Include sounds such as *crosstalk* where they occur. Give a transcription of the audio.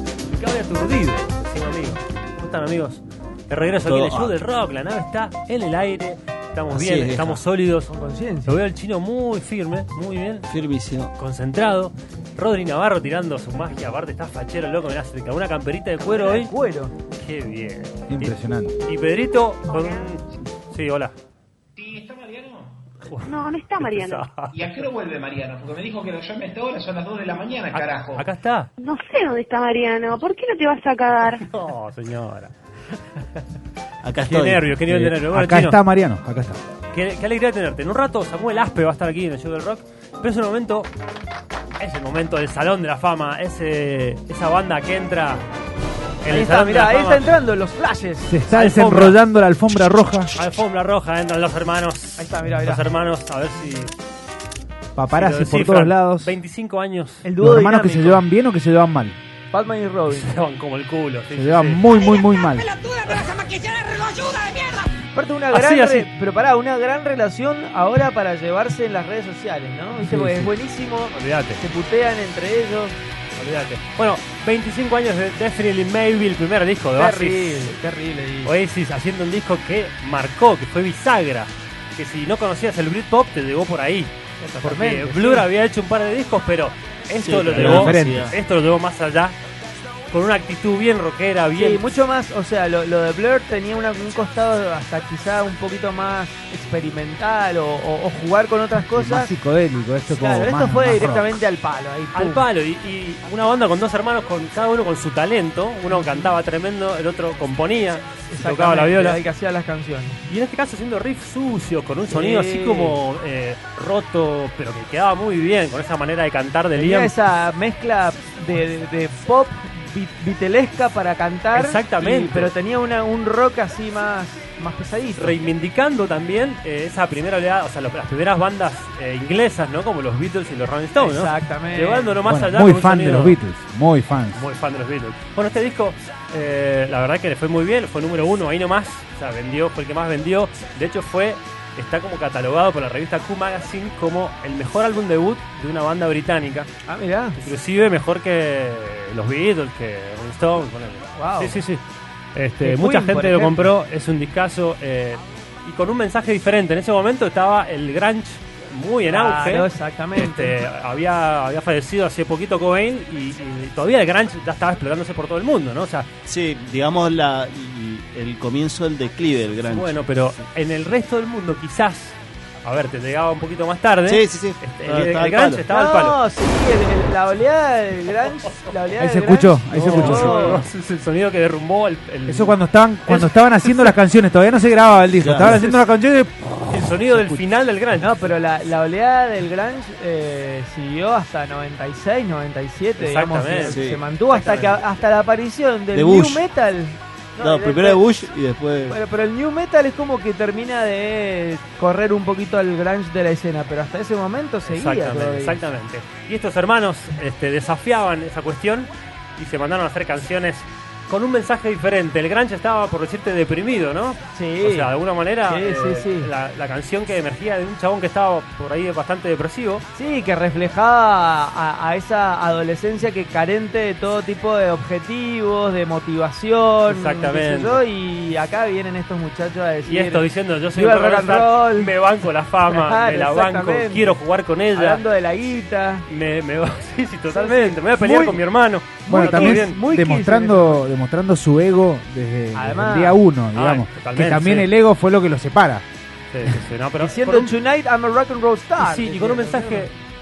amigos. De regreso Todo aquí en el show on. del rock. La nave está en el aire. Estamos Así bien, es, estamos vieja. sólidos. Con conciencia. Lo veo al chino muy firme, muy bien, Firmísimo. concentrado. Rodri Navarro tirando su magia. Aparte, está fachero, loco. Mirá, se le clavó una camperita de cuero hoy. Cuero. Qué bien. Impresionante. Y, y Pedrito con un. Sí, hola. ¿Y está Mariano? No, no está Mariano. Ah. ¿Y a qué hora vuelve Mariano? Porque me dijo que lo llame a esta hora, son las 2 de la mañana, carajo. Acá está. No sé dónde está Mariano. ¿Por qué no te vas a cagar? No, señora. Acá Qué estoy. nervio, qué nivel de Eh, nervio. Bueno, acá Chino, está Mariano, acá está. Qué, qué alegría tenerte. En un rato Samuel Aspe va a estar aquí en el show del rock. Pero es el momento, es el momento del Salón de la Fama. Ese, esa banda que entra en Ahí el está, Salón mirá, de ahí la está Fama. entrando los flashes. Se está Alfombra. desenrollando la alfombra roja. Alfombra roja, entran los hermanos. Ahí está, mirá, Los mirá. hermanos, a ver si... si lo Paparazzi por descifran. todos lados. 25 años. *laughs* El dúo Los hermanos que se dinámico. llevan bien o que se llevan mal. Batman y Robin. Estaban como el culo. sí, Se sí, llevan sí. muy, muy, muy mal. Aparte una Así, gran así. re- pero pará, una gran relación ahora para llevarse en las redes sociales, ¿no? Sí, Viste, porque sí. es buenísimo, Olvídate. se putean entre ellos. Olvídate. Bueno, 25 años de Definitely Maybe, el primer disco de Oasis. Terrible, terrible. y- Oasis haciendo un disco que marcó, que fue bisagra. Que si no conocías el Britpop, te llegó por ahí. Porque Totalmente, sí. Blur había hecho un par de discos, pero esto, Sí, lo claro, llevó, diferente. esto lo llevó más allá. Con una actitud bien rockera, bien. Sí, mucho más, o sea, lo, lo de Blur tenía una- un costado hasta quizá un poquito más experimental o, o- o jugar con otras Más cosas. psicodélico, esto como Claro, esto más- fue más directamente al palo, ahí, al pum. palo. Y, y una banda con dos hermanos, con cada uno con su talento. Uno cantaba tremendo, el otro componía, tocaba la Exactamente, viola. ahí que hacía las canciones. Y en este caso haciendo riffs sucios, con un sonido así como eh, roto, pero que quedaba muy bien, con esa manera de cantar de Tenía Liam. esa mezcla de, de- de pop vi- vitelesca para cantar. Exactamente. y- pero tenía una, un rock así más, más pesadito. Reivindicando también eh, esa primera oleada, o sea, lo- las primeras bandas eh, inglesas, ¿no? Como los Beatles y los Rolling Stones, ¿no? Exactamente. Llevándolo más Bueno, allá. muy con un fan de sonido- los Beatles, muy fan. Muy fan de los Beatles. Bueno, este disco, eh, la verdad que le fue muy bien, fue número uno ahí nomás, o sea, vendió, fue el que más vendió. De hecho, fue, está como catalogado por la revista Q Magazine como el mejor álbum debut de una banda británica. Ah, mirá. Inclusive mejor que los Beatles, que Rolling Stones. ponele. Wow. Sí, sí, sí. Este, Que mucha Queen, por gente lo ejemplo. compró, es un discazo eh, y con un mensaje diferente. En ese momento estaba el grunge muy en auge. Claro, Ah, exactamente. Este, había, había fallecido hace poquito Cobain y, y todavía el grunge ya estaba explorándose por todo el mundo, ¿no? O sea, Sí, digamos la, y- el comienzo del declive del gran. bueno, pero en el resto del mundo quizás, a ver, te llegaba un poquito más tarde. Sí, sí, sí. Este, Ah, el, estaba el al grunge palo. estaba al palo. No, sí, el- el- la oleada del grunge, la oleada Ahí se del grunge- escuchó, ahí se No, escuchó. no, no. Ese es *laughs* el sonido que derrumbó el, el- Eso cuando estaban Eso. cuando estaban haciendo las canciones, todavía no se grababa el disco. Claro. Estaban haciendo las canciones el sonido del final del grunge. No, pero la, la oleada del grunge eh, siguió hasta 96, 97, digamos, Exactamente, se, sí. se mantuvo hasta que hasta la aparición del De new Bush. metal. No, del- primero de Bush y después. Bueno, pero el new metal es como que termina de correr un poquito al grunge de la escena, pero hasta ese momento seguía. Exactamente, todavía. exactamente. Y estos hermanos este, desafiaban esa cuestión y se mandaron a hacer canciones con un mensaje diferente. El Grange estaba, por decirte, deprimido, ¿no? Sí. O sea, de alguna manera, Sí, eh, sí, sí. La, la canción que emergía de un chabón que estaba por ahí bastante depresivo. Sí, que reflejaba a, a esa adolescencia que carente de todo tipo de objetivos, de motivación. Exactamente. qué sé yo, y acá vienen estos muchachos a decir. Y esto diciendo, yo soy Viva un el rock and rockstar, roll. me banco la fama, Claro, me la banco, exactamente. quiero jugar con ella. hablando de la guita. Me, me va- *laughs* sí, sí, totalmente. Me voy a pelear Muy- con mi hermano. Bueno, todo también bien. muy demostrando, demostrando su ego desde, desde Además. el día uno, digamos. totalmente, que también sí. el ego fue lo que los separa. Sí, sí, sí, no, pero ¿eh? Diciendo, con un- Tonight I'm a rock and roll star. Sí, y con un mensaje.